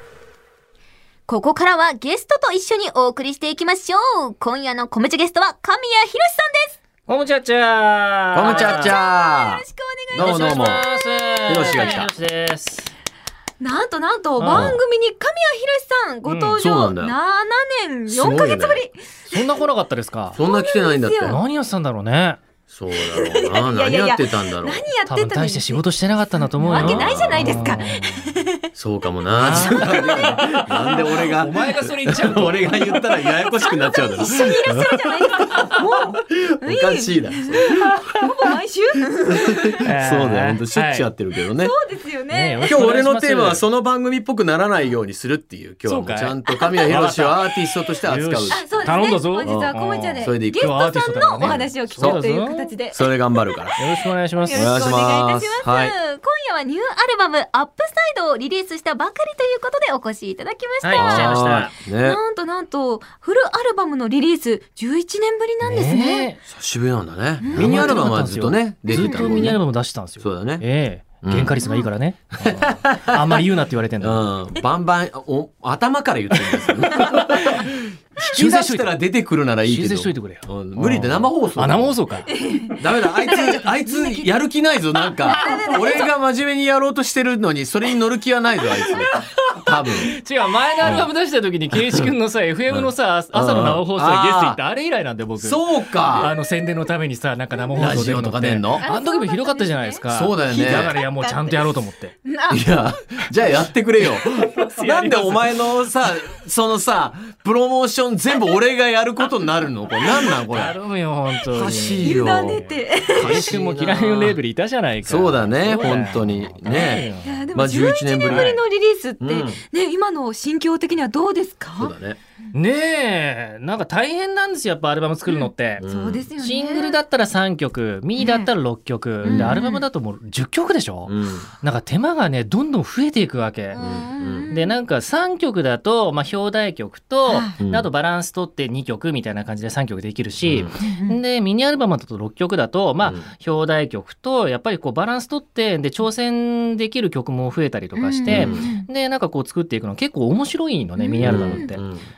ここからはゲストと一緒にお送りしていきましょう。今夜のコメチゲストは神谷博さんです。ゴムチャッチャーゴムチャッチよャろしくおど願いしうもどうもヒロシが来たヒロシです。ます。なんとなんと番組に神谷博さんご登場うんそうなんだよ7年すごい4ねヶ月ぶり。そんな来なかったですかー。そんな来てないんだって。そうな何やってたんだろうね。そうだろうな。いやいやい何ややってたんだろ何うや。多って分たの大して仕事してなかったんだと思うよ。わけないじゃないですかうん。そうか もな。なんで俺が。お前がそれ言っちゃう。俺が 言ったらややこしくなっちゃうだろ。一緒にいらっしゃるじゃないですか。もう、おかしいだろ。そうほぼ毎週そうだよ。ほんとしょっちゅうやはってるけどね。ですよいねね。よろしく今日お願俺いしますのテーマはその番組っぽくならないようにするっていう今日はもうちゃんと神谷博士をアーティストとして扱そううかいあそうですね。頼んだぞ本日はコメチャでうんそれでゲ行スくトさんのお話を聞くという形で。それ頑張るからよろしくお願いしまよす。ろしくお願いいたします。はい今夜はニューアルバム「アップサイド」をリリースしたばかりということでお越しいただきました。はい来ちゃいましたはいねなんとなんとフルアルバムのリリース11年ぶりなんですね。え。久しぶりなんだねミニアルバムはずっとね出ずてったともんミニアねルバム出してたんですよ。そうだねええ。うん原価率がいいからね。あんまり言うなって言われてんだ。うん、バンバンお頭から言ってるんですよ、ね。 引き出したら出てくるならいいけ修ど。正しといてくれよ。うん無理で生放送。あ、生放。送か。ダメだ。あいつあいつやる気ないぞなんか。俺が真面目にやろうとしてるのにそれに乗る気はないぞあいつ。多分。違う前のアルバム出した時に圭一君のさ FM のさ朝の生放送にゲスト行ったあれ以来なんで僕そうあか。の宣伝のためにさなんか生放ラ送ジ出オるとのかっ出てんの？あの時もひどかったじゃないですかそうだよねだからいやもうちゃんとやろうと思ってあいや、じゃあやってくれ よ。なんでお前のさ、そのさ、プロモーション全部俺がやることになるのこれなんなんこれ。頼むよ本当におかしい委よ。ねて。圭一君も嫌いのレーベルいたじゃないかそうだねそうよ本当にねいやでまもあ11 11年年ぶぶりりのリリースって、うんね今の心境的にはどうですか？そうだね。ねえなんか大変なんですよやっぱアルバム作るのってうんそうですよね。シングルだったら3曲ミニだったら6曲うんでアルバムだともう10曲でしょうん。なんか手間がねどんどん増えていくわけうんでなんか3曲だと、まあ、表題曲と、はいうんあとバランス取って2曲みたいな感じで3曲できるし、うんでミニアルバムだと6曲だと、まあうん表題曲とやっぱりこうバランス取ってで挑戦できる曲も増えたりとかしてう、んでなんかこう作っていくの結構面白いのねうんミニアルバムって。うんうん